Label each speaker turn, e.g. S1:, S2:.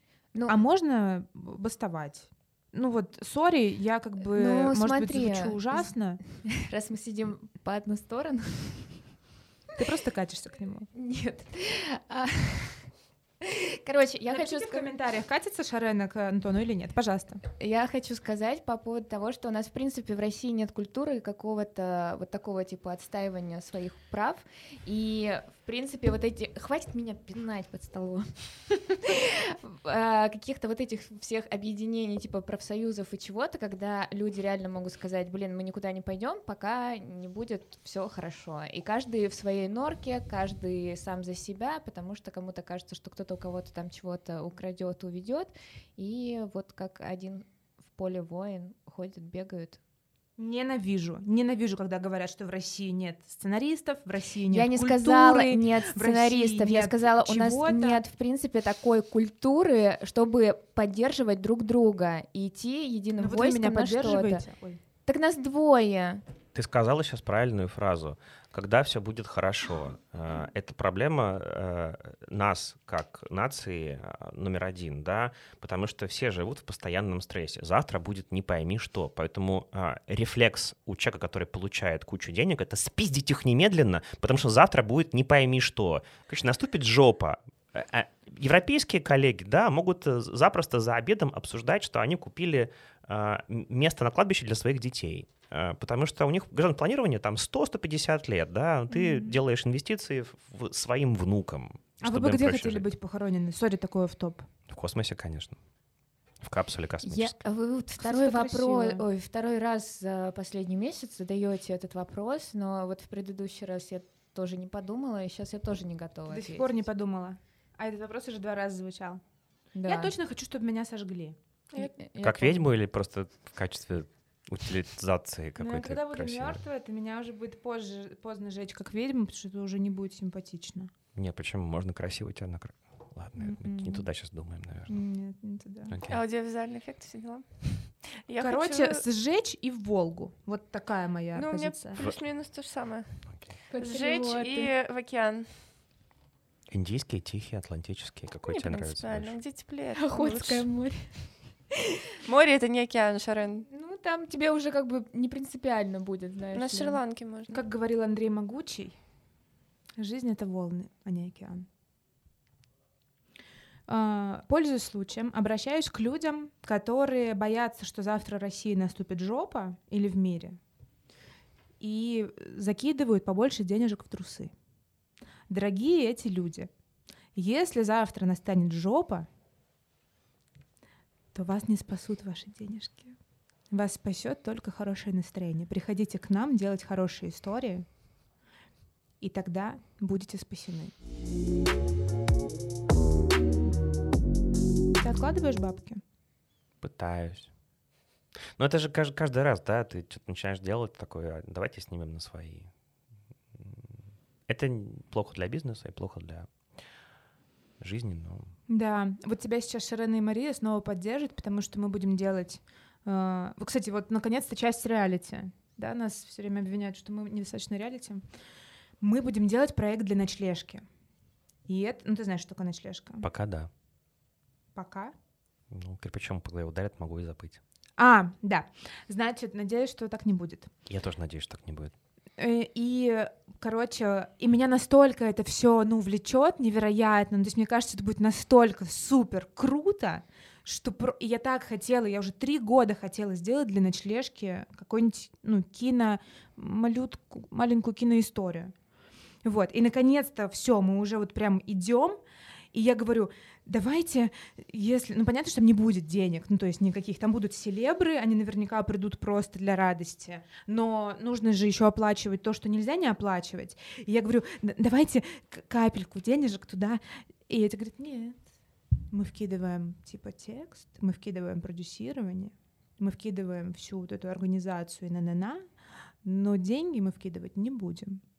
S1: Ну,
S2: А можно бастовать. Ну вот, сори, я как бы,
S1: Ну,
S2: может
S1: смотри,
S2: быть, звучу ужасно.
S1: раз мы сидим по одну сторону,
S2: Ты просто катишься к нему.
S1: нет. А, Короче, я хочу,
S2: Напишите в
S1: ска-
S2: комментариях, катится Шарена к Антону или нет, пожалуйста.
S1: я хочу сказать по поводу того, что у нас, в принципе, в России нет культуры какого-то вот такого типа отстаивания своих прав. И, в принципе, вот эти... Хватит меня пинать под столом. А, Каких-то вот этих всех объединений типа профсоюзов и чего-то, когда люди реально могут сказать, блин, мы никуда не пойдем, пока не будет все хорошо. И каждый в своей норке, каждый сам за себя, потому что кому-то кажется, что кто-то у кого-то там чего-то украдет, уведет. И вот как один в поле воин ходят, бегают.
S2: Ненавижу. Ненавижу, когда говорят, что в России нет сценаристов, в России нет
S1: я не
S2: культуры.
S1: сказала нет сценаристов, я
S2: нет
S1: сказала, у нас нет, в принципе, такой культуры, чтобы поддерживать друг друга и идти единым
S2: Ну вот вы
S1: войском
S2: меня
S1: на что-то. Так нас двое.
S3: Ты сказала сейчас правильную фразу. Когда все будет хорошо. Э, Это проблема э, нас, как нации, э, номер один, да, потому что все живут в постоянном стрессе. Завтра будет не пойми что. Поэтому рефлекс у человека, который получает кучу денег, это спиздить их немедленно, потому что завтра будет не пойми что. Короче, наступит жопа. Европейские коллеги, да, могут запросто за обедом обсуждать, что они купили место на кладбище для своих детей. Э, Потому что у них горизонт планирования там 100-150 лет, да, ты
S2: Мгм.
S3: делаешь инвестиции в- своим внукам.
S2: А вы бы где хотели
S3: жить.
S2: быть похоронены? Сори, такое в топ.
S3: В космосе, конечно. В капсуле
S1: Я,
S3: космической.
S1: вы вот второй вопрос,
S2: красиво.
S1: ой, второй раз за последний месяц задаете этот вопрос, но вот в предыдущий раз я тоже не подумала, и сейчас я тоже не готова.
S2: До сих пор не подумала. А этот вопрос уже два раза звучал.
S1: Да.
S2: Я точно хочу, чтобы меня сожгли.
S1: Я- я
S3: Как
S1: помню.
S3: ведьму или просто в качестве утилизации
S2: я
S3: какой-то
S2: когда буду
S3: красивой?
S2: мертвая, то меня уже будет позже, поздно жечь как ведьму, потому что это уже не будет симпатично.
S3: Не, почему? Можно красиво тебя накрыть. Ладно. Нет, мы не
S2: М-м.
S3: туда сейчас думаем, наверное.
S2: Нет, не туда.
S3: Окей.
S4: Аудиовизуальный эффект, все дела. Я
S2: Короче,
S4: хочу-
S2: сжечь и в Волгу. Вот такая моя
S4: ну, у меня
S2: позиция.
S4: плюс-минус то же самое.
S3: Окей.
S4: Сжечь и в океан.
S3: Индийский, тихий, атлантический. Какой
S4: не
S3: тебе нравится больше?
S4: где теплее.
S1: Охотское
S4: лучше.
S1: море.
S4: Море — это не океан, Шарен.
S1: Ну, там тебе уже как бы не принципиально будет, знаешь.
S4: На. Шри-Ланке можно.
S2: Как говорил Андрей Могучий, жизнь — это волны, а не океан. А, Пользуясь случаем, обращаюсь к людям, которые боятся, что завтра в России наступит жопа или в мире, и закидывают побольше денежек в трусы. Дорогие эти люди, если завтра настанет жопа, то вас не спасут ваши денежки. Вас спасет только хорошее настроение. Приходите к нам делать хорошие истории, и тогда будете спасены. Ты откладываешь бабки?
S3: Пытаюсь. Но это же кажд- каждый раз, да, ты что-то начинаешь делать такое, «А, давайте снимем на свои. Это плохо для бизнеса и плохо для жизни, но
S2: Да. Вот тебя сейчас Ширена и Мария снова поддержат, потому что мы будем делать... э, Кстати, вот наконец-то часть реалити. Да, нас все время обвиняют, что мы недостаточно реалити. Мы будем делать проект для ночлежки. И это... Ну, ты знаешь, что такое ночлежка.
S3: пока да.
S2: Пока.
S3: Ну, кирпичом по голове ударят, могу и забыть.
S2: А, да. Значит, надеюсь, что так не будет.
S3: Я тоже надеюсь, что так не будет.
S2: Э, И, короче, и меня настолько это все, ну, влечет невероятно. Ну, то есть мне кажется, это будет настолько супер круто, что про... я так хотела, я уже три года хотела сделать для ночлежки какой-нибудь, ну, кино, малютку, маленькую киноисторию. Вот, и наконец-то все, мы уже вот прям идем, и я говорю, давайте, если, ну понятно, что там не будет денег, ну то есть никаких, там будут селебры, они наверняка придут просто для радости, но нужно же еще оплачивать то, что нельзя не оплачивать. И я говорю, «Д- давайте капельку денежек туда, и эти говорят, нет, мы вкидываем типа текст, мы вкидываем продюсирование, мы вкидываем всю вот эту организацию и на-на-на, но деньги мы вкидывать не будем.